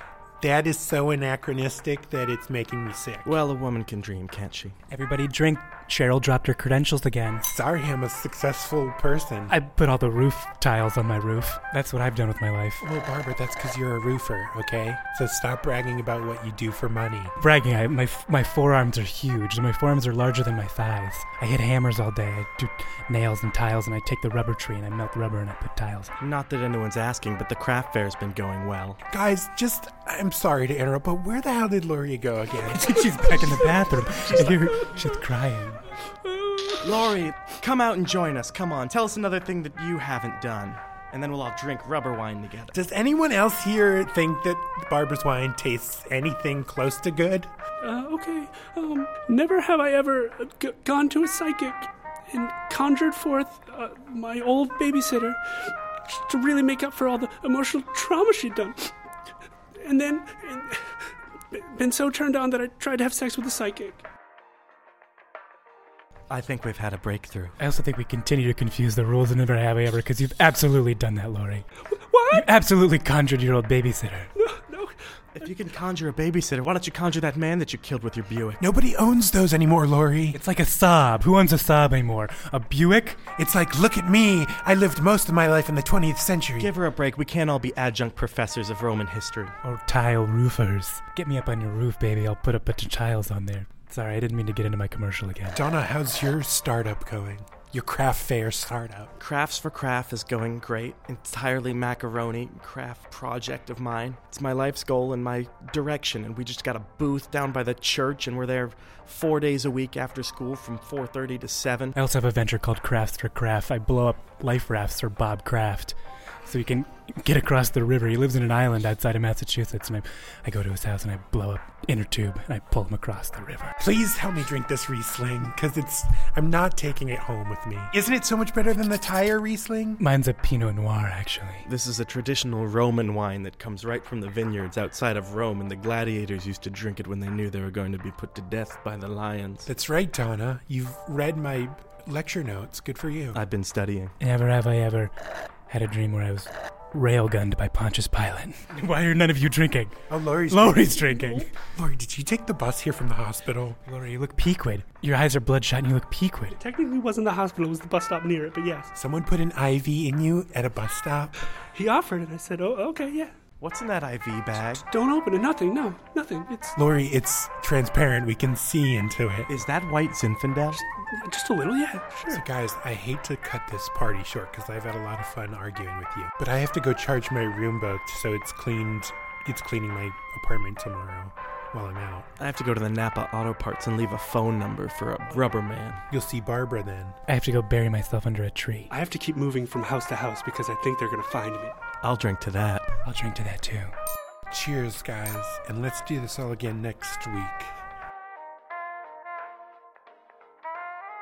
that is so anachronistic that it's making me sick. Well, a woman can dream, can't she? Everybody drink. Cheryl dropped her credentials again. Sorry, I'm a successful person. I put all the roof tiles on my roof. That's what I've done with my life. well, Barbara, that's because you're a roofer, okay? So stop bragging about what you do for money. Bragging, I, my my forearms are huge. My forearms are larger than my thighs. I hit hammers all day. I do nails and tiles, and I take the rubber tree and I melt the rubber and I put tiles. Not that anyone's asking, but the craft fair's been going well. Guys, just, I'm sorry to interrupt, but where the hell did Loria go again? She's back in the bathroom. I hear her- she's crying. Lori, come out and join us. Come on, tell us another thing that you haven't done, and then we'll all drink rubber wine together. Does anyone else here think that Barbara's wine tastes anything close to good? Uh, okay. Um, never have I ever uh, g- gone to a psychic and conjured forth uh, my old babysitter to really make up for all the emotional trauma she'd done. And then and been so turned on that I tried to have sex with a psychic. I think we've had a breakthrough. I also think we continue to confuse the rules of Never Have I Ever because you've absolutely done that, Lori. You What? absolutely conjured your old babysitter. No, no. If you can conjure a babysitter, why don't you conjure that man that you killed with your Buick? Nobody owns those anymore, Lori. It's like a Saab. Who owns a Saab anymore? A Buick? It's like, look at me. I lived most of my life in the 20th century. Give her a break. We can't all be adjunct professors of Roman history. Or tile roofers? Get me up on your roof, baby. I'll put a bunch of tiles on there. Sorry, I didn't mean to get into my commercial again. Donna, how's your startup going? Your craft fair startup. Crafts for Craft is going great. Entirely macaroni craft project of mine. It's my life's goal and my direction. And we just got a booth down by the church, and we're there four days a week after school from 4:30 to 7. I also have a venture called Crafts for Craft. I blow up life rafts for Bob Craft so he can get across the river. He lives in an island outside of Massachusetts, and I, I go to his house and I blow up inner tube and I pull him across the river. Please help me drink this Riesling, because it's. I'm not taking it home with me. Isn't it so much better than the tire Riesling? Mine's a Pinot Noir, actually. This is a traditional Roman wine that comes right from the vineyards outside of Rome, and the gladiators used to drink it when they knew they were going to be put to death by the lions. That's right, Donna. You've read my lecture notes. Good for you. I've been studying. Never have I ever had a dream where I was railgunned by Pontius Pilate. Why are none of you drinking? oh, Lori's. Lori's drinking. Lori, did you take the bus here from the hospital? Lori, you look pequid. Your eyes are bloodshot and you look pequid. Technically wasn't the hospital, it was the bus stop near it, but yes. Someone put an IV in you at a bus stop? He offered it. I said, oh, okay, yeah. What's in that IV bag? Don't open it. Nothing. No, nothing. It's Lori, it's transparent. We can see into it. Is that white Zinfandel? just a little, yeah, So, sure. guys, I hate to cut this party short because I've had a lot of fun arguing with you, but I have to go charge my Roomba so it's cleaned. It's cleaning my apartment tomorrow while I'm out. I have to go to the Napa Auto Parts and leave a phone number for a rubber man. You'll see Barbara then. I have to go bury myself under a tree. I have to keep moving from house to house because I think they're going to find me. I'll drink to that. I'll drink to that too. Cheers, guys, and let's do this all again next week.